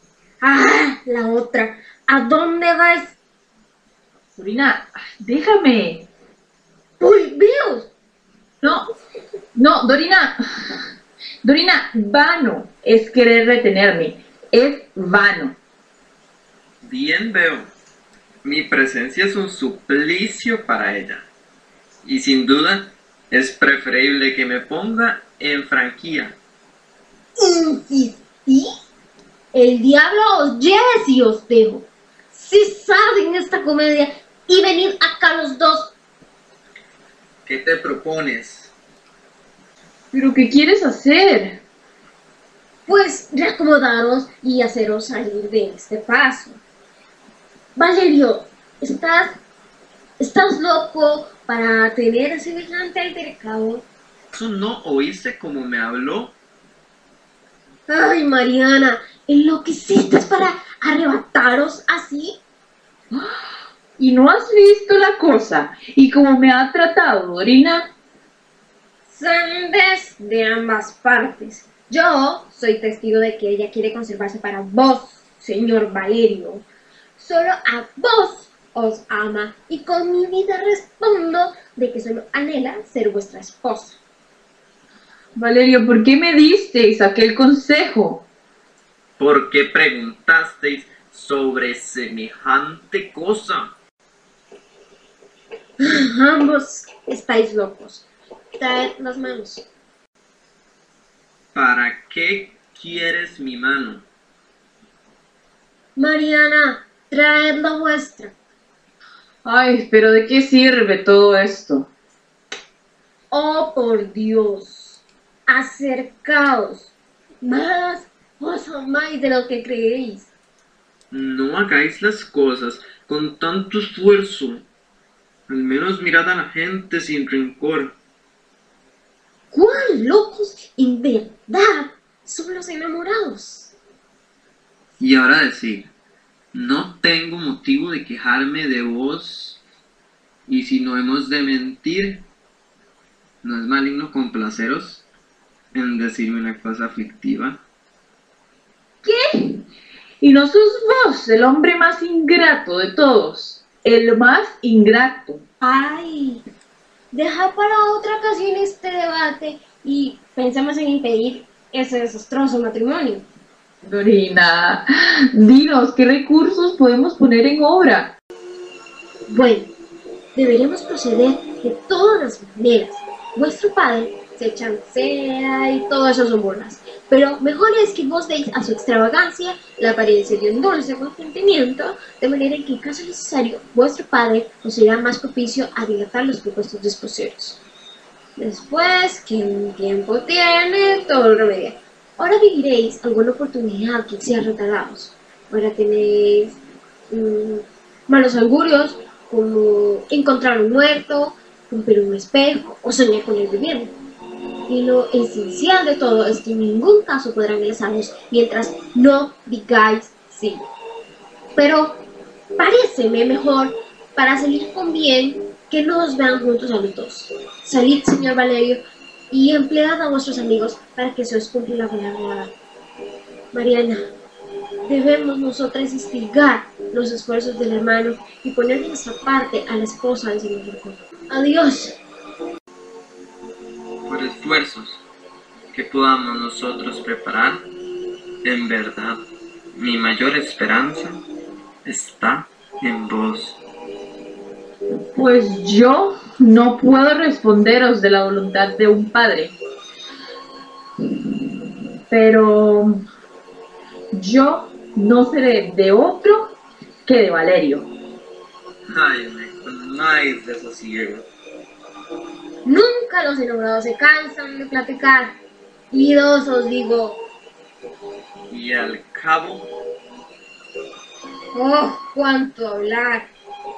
Ah, la otra. ¿A dónde vais? Dorina, déjame. Volveos. No, no, Dorina. Dorina, vano es querer retenerme. Es vano. Bien veo. Mi presencia es un suplicio para ella. Y sin duda es preferible que me ponga en franquía. ¿Insistí? El diablo os lleve si os dejo. Cesad en esta comedia y venid acá los dos. ¿Qué te propones? ¿Pero qué quieres hacer? Pues reacomodaros y haceros salir de este paso. Valerio, ¿estás, estás loco para tener semejante altercado? ¿Eso no oíste cómo me habló? Ay, Mariana, ¿enloqueciste para arrebataros así? Y no has visto la cosa. Y como me ha tratado Dorina, Sandes de ambas partes. Yo soy testigo de que ella quiere conservarse para vos, señor Valerio. Solo a vos os ama y con mi vida respondo de que solo anhela ser vuestra esposa. Valerio, ¿por qué me disteis aquel consejo? ¿Por qué preguntasteis sobre semejante cosa? Ambos estáis locos. Traed las manos. ¿Para qué quieres mi mano? Mariana, traed la vuestra. Ay, pero ¿de qué sirve todo esto? Oh, por Dios. Acercaos. Más os amáis de lo que creéis. No hagáis las cosas con tanto esfuerzo. Al menos mirad a la gente sin rencor. ¡Cuán locos en verdad son los enamorados! Y ahora decir, no tengo motivo de quejarme de vos. Y si no hemos de mentir, ¿no es maligno complaceros en decirme una cosa fictiva? ¿Qué? Y no sos vos el hombre más ingrato de todos. El más ingrato. Ay, deja para otra ocasión este debate y pensemos en impedir ese desastroso matrimonio. Dorina, dinos qué recursos podemos poner en obra. Bueno, deberemos proceder de todas las maneras. Vuestro padre se chancea y todo eso son burlas. Pero mejor es que vos deis a su extravagancia la apariencia de un dulce consentimiento, de manera que en caso necesario vuestro padre os será más propicio a dilatar los propuestos desposeros. Después, quien tiempo tiene, todo lo remedia. Ahora viviréis alguna oportunidad que sea retardados. Ahora tenéis mm, malos augurios, como encontrar un muerto, romper un espejo o soñar con el viviente. Y lo esencial de todo es que en ningún caso podrán enlazaros mientras no digáis sí. Pero paréceme mejor para salir con bien que no os vean juntos a los dos. Salid, señor Valerio, y emplead a vuestros amigos para que se os cumpla la palabra. Mariana, debemos nosotras instigar los esfuerzos del hermano y poner de nuestra parte a la esposa del señor. Adiós. Esfuerzos que podamos nosotros preparar, en verdad, mi mayor esperanza está en vos. Pues yo no puedo responderos de la voluntad de un padre. Pero yo no seré de otro que de Valerio. Ay, me colmáis de sosiego. Nunca los enamorados se cansan de platicar. Y dos os digo, Y al cabo, oh, cuánto hablar.